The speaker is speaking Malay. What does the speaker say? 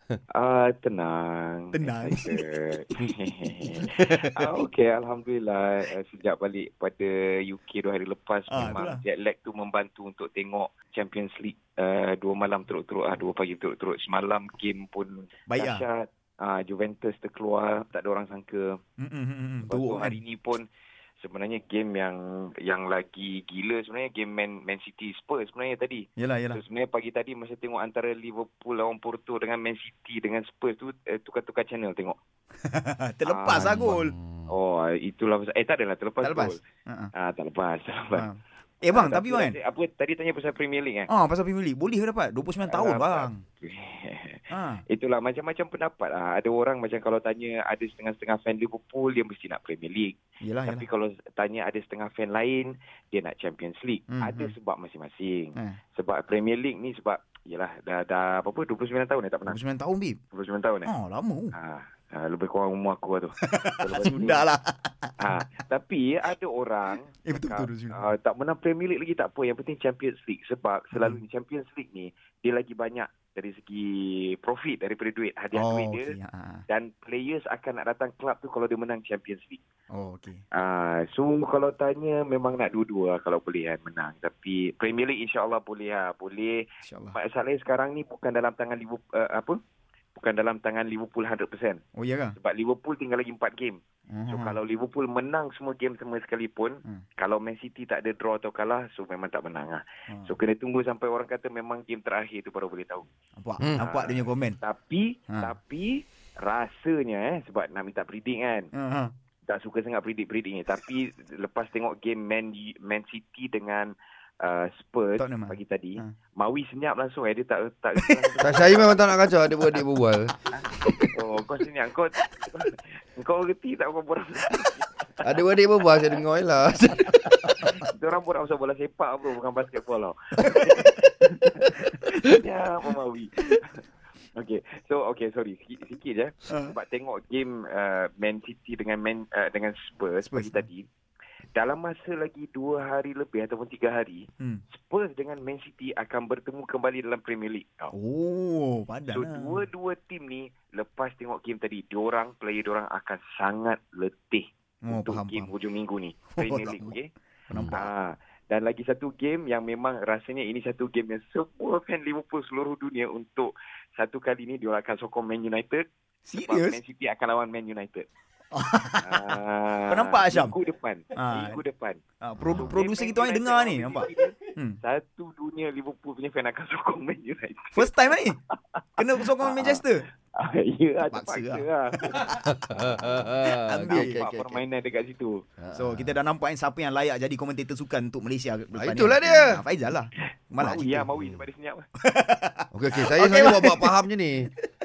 Ah, tenang. Tenang. Excited. ah, okay, Alhamdulillah. Ah, sejak balik pada UK dua hari lepas, Ah, itulah. memang jet lag tu membantu untuk tengok Champions League ah, dua malam turut-turut, ah, dua pagi turut-turut. Semalam game pun Baik lah dahsyat. Ah, Juventus terkeluar, tak ada orang sangka. Mm, mm, mm, mm. Lepas tu Teruk kan hari ni pun sebenarnya game yang yang lagi gila sebenarnya game Man, Man City Spurs sebenarnya tadi. Yelah yelah So, sebenarnya pagi tadi masa tengok antara Liverpool lawan Porto dengan Man City dengan Spurs tu eh, tukar-tukar channel tengok. Terlepas lah Ah, gol Oh ah, itulah pasal- eh tak adalah terlepas. Tak lepas gol. Ha, Ah tak lepas, tak ha. lepas. Ha. Eh bang Ah, tapi bang tadi- Apa tadi tanya pasal Premier League kan? Ah pasal Premier League boleh ke dapat 29 tahun Alah, bang. Ha. Itulah macam-macam pendapat lah. Ada orang macam kalau tanya ada setengah-setengah fan Liverpool dia mesti nak Premier League. Yelah Tapi yelah. kalau tanya ada setengah fan lain dia nak Champions League. Hmm, hmm. Ada sebab masing-masing. Eh, Sebab Premier League ni sebab yalah dah dah apa apa 29 tahun dah tak pernah. 29 tahun bib. 29 tahun dah. Oh lama. Ha, ha, lebih kurang umur aku lah tu. So, lepas tu- Sudahlah. Ha, tapi ada orang Eh betul cakap, betul. betul. uh, tak menang Premier League lagi tak apa. Yang penting Champions League. Sebab selalunya Hmm. Champions League ni, dia lagi banyak dari segi profit daripada duit. Hadiah Oh duit dia. okey. Ha, ha. Dan players akan nak datang club tu kalau dia menang Champions League. Oh okey. Uh, so kalau tanya memang nak dua-dua lah kalau boleh kan menang. Tapi Premier League insyaAllah boleh lah. Boleh. Insyaallah. Masalahnya sekarang ni bukan dalam tangan Liverpool, uh, apa? Bukan dalam tangan Liverpool 100%. Oh ya ke? Sebab Liverpool tinggal lagi 4 game. So Mhm. kalau Liverpool menang semua game semua sekalipun, Hmm. hmm. kalau Man City tak ada draw atau kalah, so memang tak menang lah. Ha. So kena tunggu sampai orang kata memang game terakhir tu baru boleh tahu. Nampak Hmm. nampak dia punya komen. Tapi Ha. tapi rasanya eh sebab nak minta predict kan. Ha, ha. Tak suka sangat predict-predict ni tapi lepas tengok game Man Man City dengan uh, Spurs Tottenham, ah? pagi tadi, Ha. Mawi senyap langsung eh dia tak tak Tak saya memang tak nak kacau ada buat dia berbual. oh, kau senyap kau kau reti tak kau borang Ada buat dia berbual saya dengar je lah. Kita orang pun nak pasal bola sepak bro Bukan basketball tau Ya Mamawi Okay So okay sorry Sikit, sikit je Ah. Sebab tengok game uh, Man City dengan Man, uh, dengan Spurs, Spurs, Spurs pagi ah. tadi Dalam masa lagi dua hari lebih Ataupun tiga hari Hmm. Spurs dengan Man City akan bertemu kembali dalam Premier League tau. Oh, padan So lah. dua-dua tim ni Lepas tengok game tadi Diorang, player diorang akan sangat letih Oh, Untuk faham, game faham. hujung minggu ni Oh, Premier lama. League okay Nampak. Ah, dan lagi satu game yang memang rasanya ini satu game yang semua fan Liverpool seluruh dunia untuk satu kali ni diorang akan sokong Man United. sebab Serius? Man City akan lawan Man United. ah, Kau nampak, Syam? Minggu depan. Ah. Minggu depan. Ah, produ- So, producer game kita Man orang United dengar ni, lawan Man nampak. City, Hmm. Satu dunia Liverpool punya fan akan sokong Man United. First time lah ni. Kena sokong Ah. Manchester. Ah, ya, Terpaksa terpaksa lah. Ambil. Ambil Okey, okey, okey. permainan dekat situ. So kita dah nampak kan siapa yang layak jadi komentator sukan untuk Malaysia lepas Ah, itulah Ah, dia. Faizal lah. Malah Mawi, ya, cerita. Mawi sebab dia senyap. Okey okey saya Ah. Okey, okay, bang. buat buat faham je ni.